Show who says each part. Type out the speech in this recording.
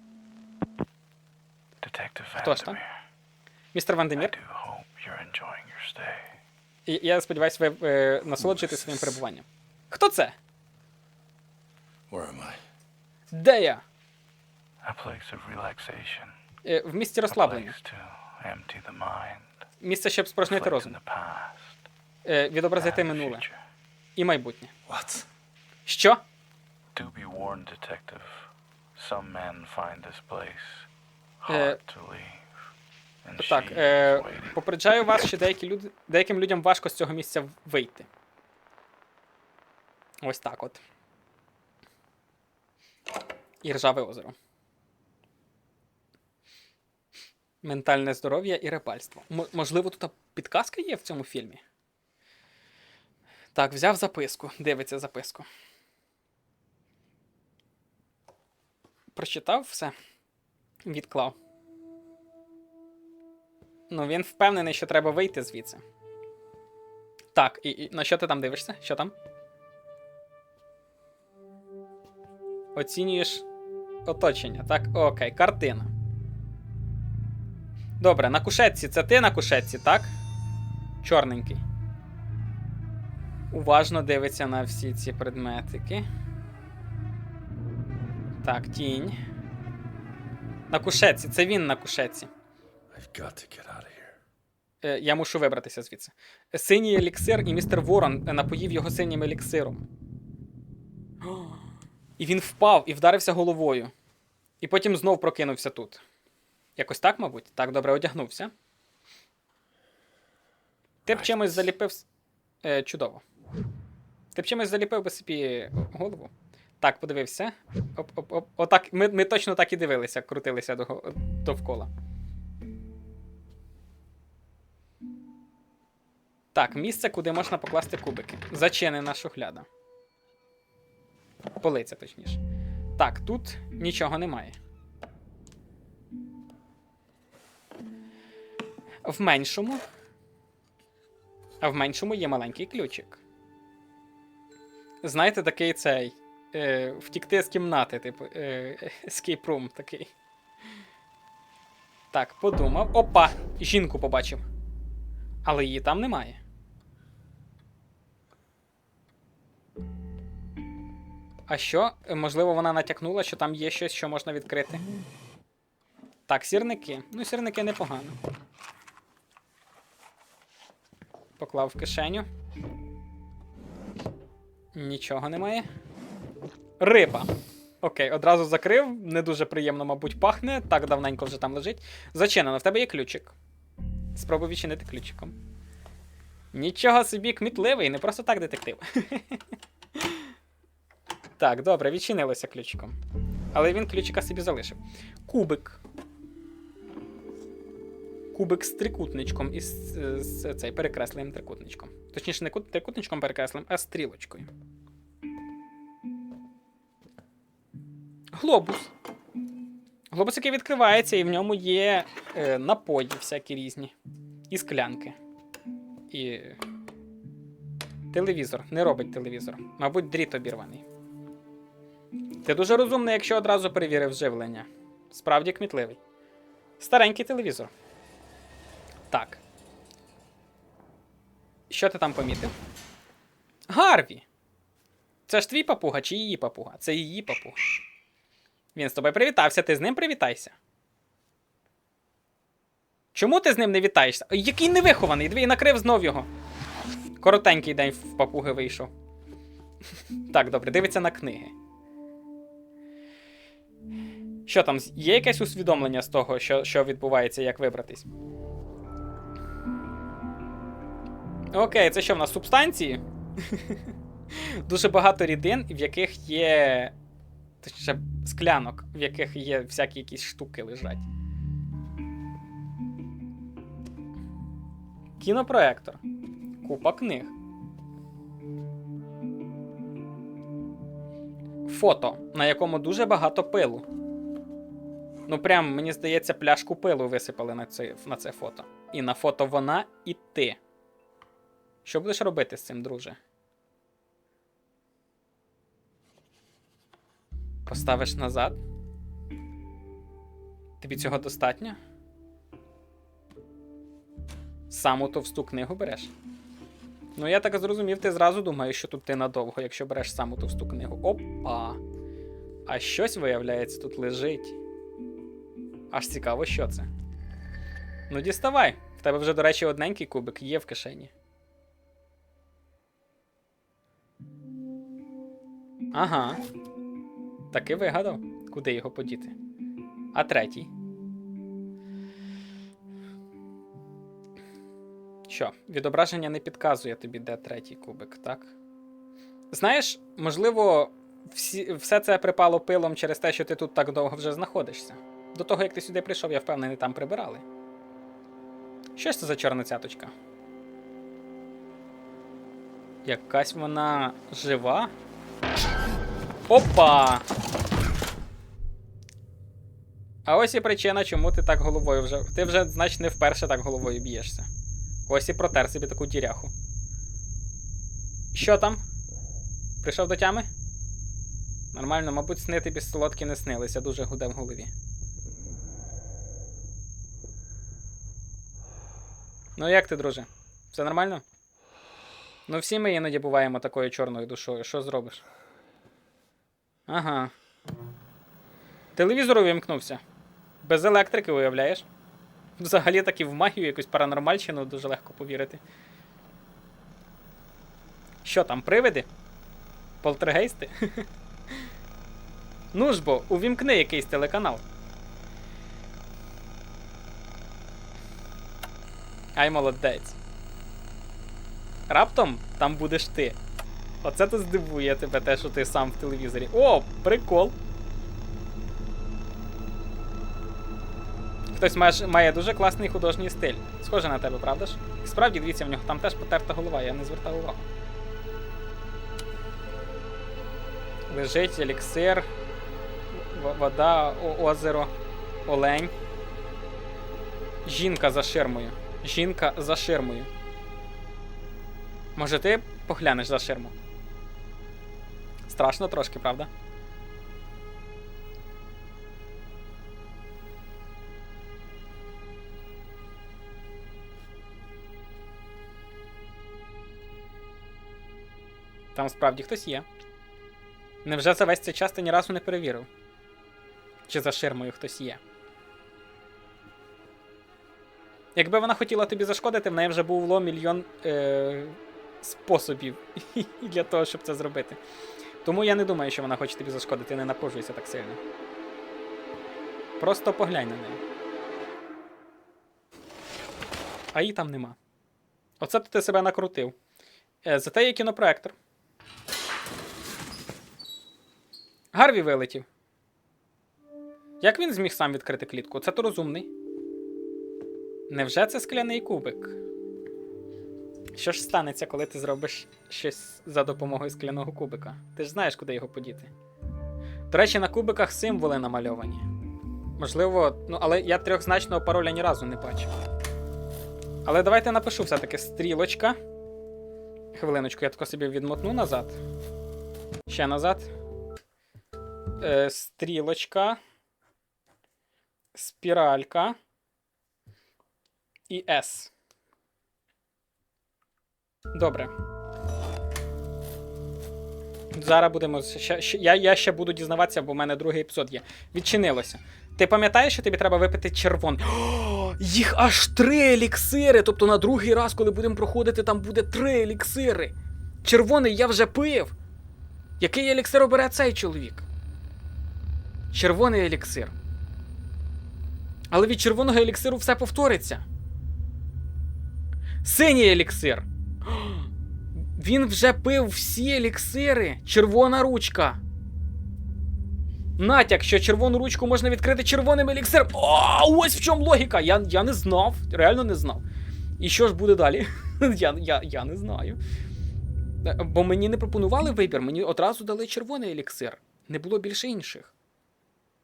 Speaker 1: Хто ж там? Містер Вандемір. Я сподіваюся, ви е, насолоджуєтесь своїм перебуванням. Хто це?
Speaker 2: Where am I?
Speaker 1: Де я?
Speaker 3: A place of relaxation.
Speaker 1: Е, в місті розслаблення. Місце, щоб спорожнити розум. Е, відобразити минуле і майбутнє.
Speaker 2: What?
Speaker 1: Що?
Speaker 3: Warned, detective. Some men find this place
Speaker 1: Uh,
Speaker 3: hard to leave. And
Speaker 1: Так, е, попереджаю вас, що деякі люди, деяким людям важко з цього місця вийти. Ось так от. І ржаве озеро. Ментальне здоров'я і рибальство. М- можливо, тут підказка є в цьому фільмі? Так, взяв записку. Дивиться записку. Прочитав все. Відклав. Ну, він впевнений, що треба вийти звідси. Так, і, і на що ти там дивишся? Що там? Оцінюєш оточення. Так, окей, картина. Добре, на кушетці. Це ти на кушетці, так? Чорненький. Уважно дивиться на всі ці предметики. Так, тінь. На кушетці, це він на кушетці.
Speaker 2: I've got to get out of here.
Speaker 1: Е, Я мушу вибратися звідси. Синій еліксир і містер Ворон е, напоїв його синім еліксиром. О, І він впав і вдарився головою. І потім знов прокинувся тут. Якось так, мабуть? Так, добре, одягнувся. Ти б чимось заліпив. Е, чудово. Ти б чимось заліпив би собі голову. Так, подивився. Оп-оп-оп. Отак, ми, ми точно так і дивилися, крутилися до, довкола. Так, місце, куди можна покласти кубики. Зачинена шухляда. Полиця, точніше. Так, тут нічого немає. В меншому. А в меншому є маленький ключик. Знаєте, такий цей. Е, втікти з кімнати, типу. Е, escape room такий. Так, подумав. Опа! Жінку побачив. Але її там немає. А що? Можливо, вона натякнула, що там є щось, що можна відкрити. Так, сірники. Ну, сірники непогано. Поклав в кишеню. Нічого немає. Риба. Окей, одразу закрив. Не дуже приємно, мабуть, пахне. Так давненько вже там лежить. Зачинено, в тебе є ключик. Спробуй відчинити ключиком. Нічого собі кмітливий, не просто так детектив. Так, добре, відчинилося ключиком. Але він ключика собі залишив. Кубик. Кубик з трикутничком і з, з цей перекресленим трикутничком. Точніше, не трикутничком перекресленим, а стрілочкою. Глобус. Глобус, який відкривається, і в ньому є е, напої всякі різні. І склянки. І. Телевізор. Не робить телевізор. Мабуть, дріт обірваний. Ти дуже розумний, якщо одразу перевірив живлення. Справді кмітливий. Старенький телевізор. Так. Що ти там помітив? Гарві! Це ж твій папуга чи її папуга? Це її папуга. Він з тобою привітався, ти з ним привітайся. Чому ти з ним не вітаєшся? Який невихований, дві накрив знов його. Коротенький день в папуги вийшов. Так, добре, дивиться на книги. Що там, є якесь усвідомлення з того, що, що відбувається, як вибратись? Окей, це що в нас субстанції? Дуже багато рідин, в яких є. Точніше, склянок, в яких є всякі якісь штуки лежать. Кінопроектор. Купа книг. Фото, на якому дуже багато пилу. Ну, прям, мені здається, пляшку пилу висипали на це, на це фото. І на фото вона і ти. Що будеш робити з цим, друже? Поставиш назад? Тобі цього достатньо? Саму товсту книгу береш? Ну, я так зрозумів, ти зразу думаєш, що тут ти надовго, якщо береш саму товсту книгу. Опа! А щось, виявляється, тут лежить. Аж цікаво, що це. Ну, діставай. В тебе вже, до речі, одненький кубик є в кишені. Ага. Таки вигадав, куди його подіти. А третій. Що, відображення не підказує тобі, де третій кубик, так? Знаєш, можливо, всі, все це припало пилом через те, що ти тут так довго вже знаходишся. До того, як ти сюди прийшов, я впевнений, там прибирали. Що ж це за чорна цяточка? Якась вона жива? Опа! А ось і причина, чому ти так головою вже. Ти вже, значить, не вперше так головою б'єшся. Ось і протер собі таку діряху. Що там? Прийшов до тями? Нормально, мабуть, сни тобі солодкі не снилися, дуже гуде в голові. Ну як ти, друже? Все нормально? Ну, всі ми іноді буваємо такою чорною душою. Що зробиш? Ага. Телевізор увімкнувся. Без електрики, уявляєш? Взагалі таки в магію якусь паранормальщину дуже легко повірити. Що там, привиди? Полтергейсти? ну ж бо, увімкни якийсь телеканал. Ай молодець. Раптом там будеш ти. Оце то здивує тебе те, що ти сам в телевізорі. О, прикол. Хтось має, має дуже класний художній стиль. Схоже на тебе, правда ж? І справді, дивіться, в нього там теж потерта голова, я не звертав увагу. Лежить еліксир, вода, озеро, олень. Жінка за ширмою. Жінка за ширмою. Може, ти поглянеш за ширму? Страшно трошки, правда? Там справді хтось є. Невже за весь цей час ти ні разу не перевірив? Чи за ширмою хтось є? Якби вона хотіла тобі зашкодити, в неї вже було мільйон е- способів для того, щоб це зробити. Тому я не думаю, що вона хоче тобі зашкодити, не напружуйся так сильно. Просто поглянь на неї. А її там нема. Оце ти себе накрутив. Е, зате є кінопроектор. Гарві вилетів. Як він зміг сам відкрити клітку? Це то розумний. Невже це скляний кубик? Що ж станеться, коли ти зробиш щось за допомогою скляного кубика? Ти ж знаєш, куди його подіти. До речі, на кубиках символи намальовані. Можливо, ну, але я трьохзначного пароля ні разу не бачив. Але давайте напишу все-таки стрілочка. Хвилиночку, я тако собі відмотну назад. Ще назад. Е, стрілочка. Спіралька. І S. Добре. Зараз будемо. Ще, ще, я, я ще буду дізнаватися, бо в мене другий епізод є. Відчинилося. Ти пам'ятаєш, що тобі треба випити червон? О, їх аж три еліксири. Тобто на другий раз, коли будемо проходити, там буде три еліксири. Червоний я вже пив. Який еліксир обере цей чоловік? Червоний еліксир. Але від червоного еліксиру все повториться. Синій еліксир. Він вже пив всі еліксири. Червона ручка. Натяк, що червону ручку можна відкрити червоним еліксиром. О, ось в чому логіка. Я, я не знав, реально не знав. І що ж буде далі? я, я, я не знаю. Е, Бо мені не пропонували вибір, мені одразу дали червоний еліксир. Не було більше інших.